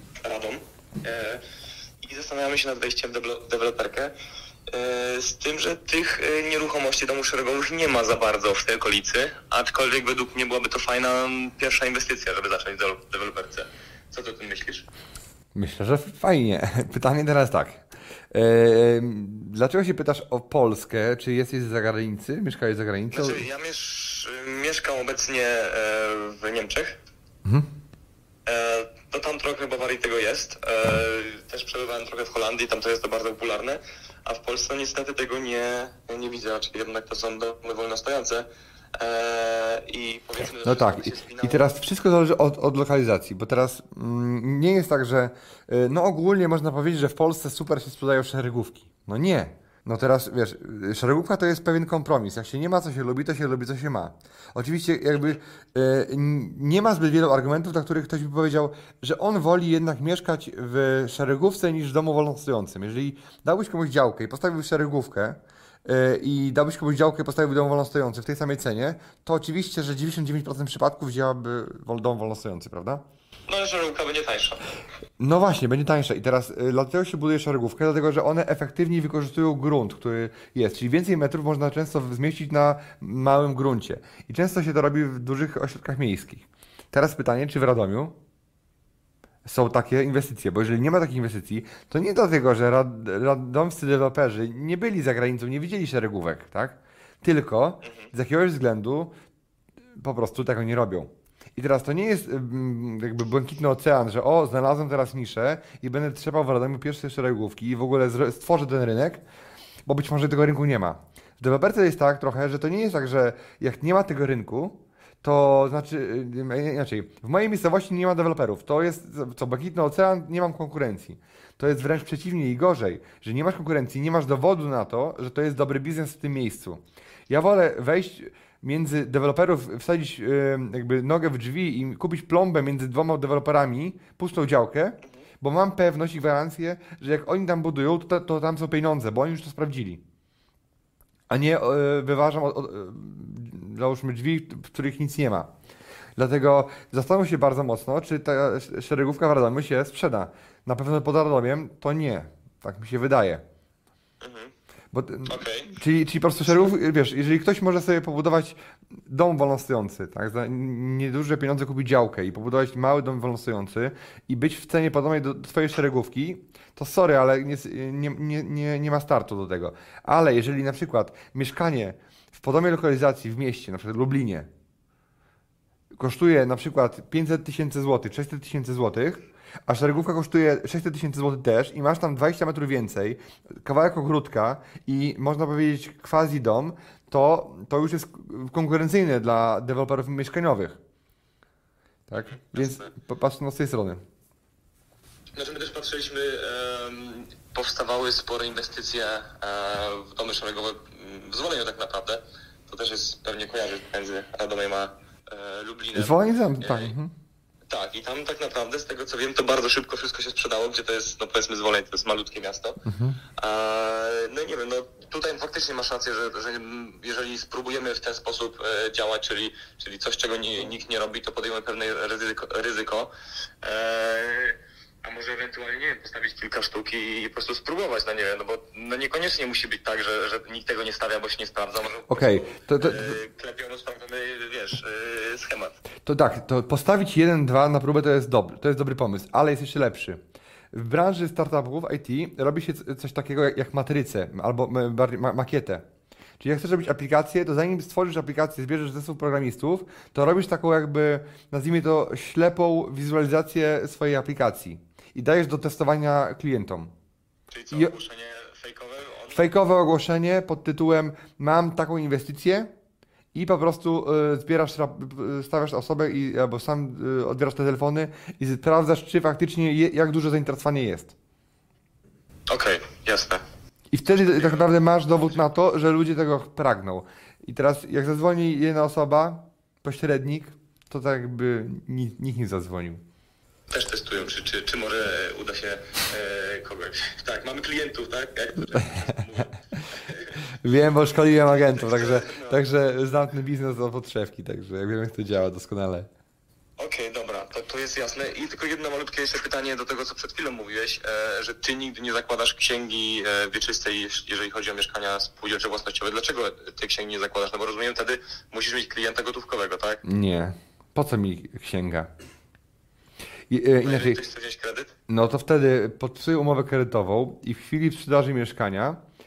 radą e, i zastanawiamy się nad wejściem w deweloperkę. E, z tym, że tych e, nieruchomości domów szeregowych nie ma za bardzo w tej okolicy, aczkolwiek według mnie byłaby to fajna m, pierwsza inwestycja, żeby zacząć w deweloperce. Co ty o tym myślisz? Myślę, że fajnie. Pytanie teraz tak. Dlaczego się pytasz o Polskę? Czy jesteś z zagranicy? Mieszkałeś za granicą? Znaczy, ja miesz, mieszkam obecnie w Niemczech. E, to tam trochę Bawarii tego jest. E, też przebywałem trochę w Holandii, tam to jest to bardzo popularne. A w Polsce niestety tego nie, nie widzę, czyli jednak to są domy wolnostojące. E, I powiedzmy, że No tak. I, teraz wszystko zależy od, od lokalizacji, bo teraz mm, nie jest tak, że y, no ogólnie można powiedzieć, że w Polsce super się sprzedają szeregówki. No nie. No teraz wiesz, szeregówka to jest pewien kompromis. Jak się nie ma, co się lubi, to się lubi, co się ma. Oczywiście jakby n- nie ma zbyt wielu argumentów, dla których ktoś by powiedział, że on woli jednak mieszkać w szeregówce niż w domu wolnostojącym. Jeżeli dałbyś komuś działkę i postawił szeregówkę, i dałbyś komuś działkę i postawił dom wolnostojący w tej samej cenie, to oczywiście, że 99% przypadków wzięłaby dom wolnostojący, prawda? No, żarówka będzie tańsza. No właśnie, będzie tańsze. I teraz y, dlatego się buduje szeregówkę, dlatego że one efektywniej wykorzystują grunt, który jest. Czyli więcej metrów można często zmieścić na małym gruncie. I często się to robi w dużych ośrodkach miejskich. Teraz pytanie, czy w Radomiu są takie inwestycje? Bo jeżeli nie ma takich inwestycji, to nie dlatego, że rad, radomscy deweloperzy nie byli za granicą, nie widzieli szeregówek, tak? Tylko z jakiegoś względu po prostu tego nie robią. I teraz to nie jest mm, jakby błękitny ocean, że o, znalazłem teraz niszę i będę trzepał w Radomiu pierwsze szeregówki i w ogóle stworzę ten rynek. bo być może tego rynku nie ma. W deweloperce jest tak trochę, że to nie jest tak, że jak nie ma tego rynku, to znaczy, yy, inaczej, w mojej miejscowości nie ma deweloperów. To jest, co, Błękitny Ocean, nie mam konkurencji. To jest wręcz przeciwnie i gorzej, że nie masz konkurencji, nie masz dowodu na to, że to jest dobry biznes w tym miejscu. Ja wolę wejść między deweloperów, wsadzić jakby nogę w drzwi i kupić plombę między dwoma deweloperami, pustą działkę, bo mam pewność i gwarancję, że jak oni tam budują, to, to tam są pieniądze, bo oni już to sprawdzili. A nie yy, wyważam, załóżmy, drzwi, w których nic nie ma. Dlatego zastanów się bardzo mocno, czy ta szeregówka w Radomiu się sprzeda. Na pewno pod Radomiem to nie. Tak mi się wydaje. Bo, Okej. czyli, czyli po prostu szeregów, wiesz, jeżeli ktoś może sobie pobudować dom wolnostojący, tak, za nieduże pieniądze kupić działkę i pobudować mały dom wolnostojący i być w cenie podobnej do twojej szeregówki, to sorry, ale nie, nie, nie, nie, ma startu do tego. Ale jeżeli na przykład mieszkanie podobnej lokalizacji w mieście, na przykład w Lublinie, kosztuje na przykład 500 tysięcy złotych, 600 tysięcy złotych, a szeregówka kosztuje 600 tysięcy złotych też i masz tam 20 metrów więcej, kawałek ogródka i można powiedzieć quasi dom, to, to już jest konkurencyjne dla deweloperów mieszkaniowych. Tak? Więc patrz no z tej strony. Znaczy my też patrzyliśmy, em, powstawały spore inwestycje e, w domy szeregowe w Zwoleniu tak naprawdę. To też jest pewnie kojarzy między Radomiem a e, Lublinem. Tam, tak. Mhm. Tak, i tam tak naprawdę, z tego co wiem, to bardzo szybko wszystko się sprzedało, gdzie to jest, no powiedzmy, Zwoleń, to jest malutkie miasto. A, no nie wiem, no tutaj faktycznie masz rację, że, że jeżeli spróbujemy w ten sposób e, działać, czyli, czyli coś, czego nie, nikt nie robi, to podejmujemy pewne ryzyko. ryzyko. E, a może ewentualnie, nie wiem, postawić kilka sztuk i, i po prostu spróbować, no nie wiem, no bo no niekoniecznie musi być tak, że, że nikt tego nie stawia, bo się nie sprawdza. Okej, prostu, to- to- e, klepią, sprawdzamy, wiesz, e, schemat. To tak, to postawić 1-2 na próbę to jest dobry, to jest dobry pomysł, ale jest jeszcze lepszy. W branży startupów IT robi się coś takiego jak, jak matrycę albo ma, makietę. Czyli jak chcesz robić aplikację, to zanim stworzysz aplikację, zbierzesz zespół programistów, to robisz taką jakby, nazwijmy to, ślepą wizualizację swojej aplikacji i dajesz do testowania klientom. Czyli co, I- ogłoszenie fejkowe? On... Fejkowe ogłoszenie pod tytułem mam taką inwestycję i po prostu y, zbierasz, y, stawiasz osobę i, albo sam y, odbierasz te telefony i sprawdzasz, czy faktycznie je, jak duże zainteresowanie jest. Okej, jasne. I wtedy tak naprawdę masz dowód na to, że ludzie tego pragną. I teraz jak zadzwoni jedna osoba, pośrednik, to tak jakby nikt, nikt nie zadzwonił. Też testują, czy, czy, czy może uda się e, kogoś. Tak, mamy klientów, tak? Jak. Wiem, bo szkoliłem agentów, także, także znam ten biznes od podszewki, także ja wiem jak to działa doskonale. Okej, dobra, to, to jest jasne. I tylko jedno malutkie jeszcze pytanie do tego, co przed chwilą mówiłeś, e, że ty nigdy nie zakładasz księgi e, wieczystej, jeż- jeżeli chodzi o mieszkania spółdzielcze własnościowe. Dlaczego tej księgi nie zakładasz? No bo rozumiem, wtedy musisz mieć klienta gotówkowego, tak? Nie. Po co mi księga? I, e, inaczej, ktoś chce wziąć kredyt? no to wtedy podpisuję umowę kredytową i w chwili sprzedaży mieszkania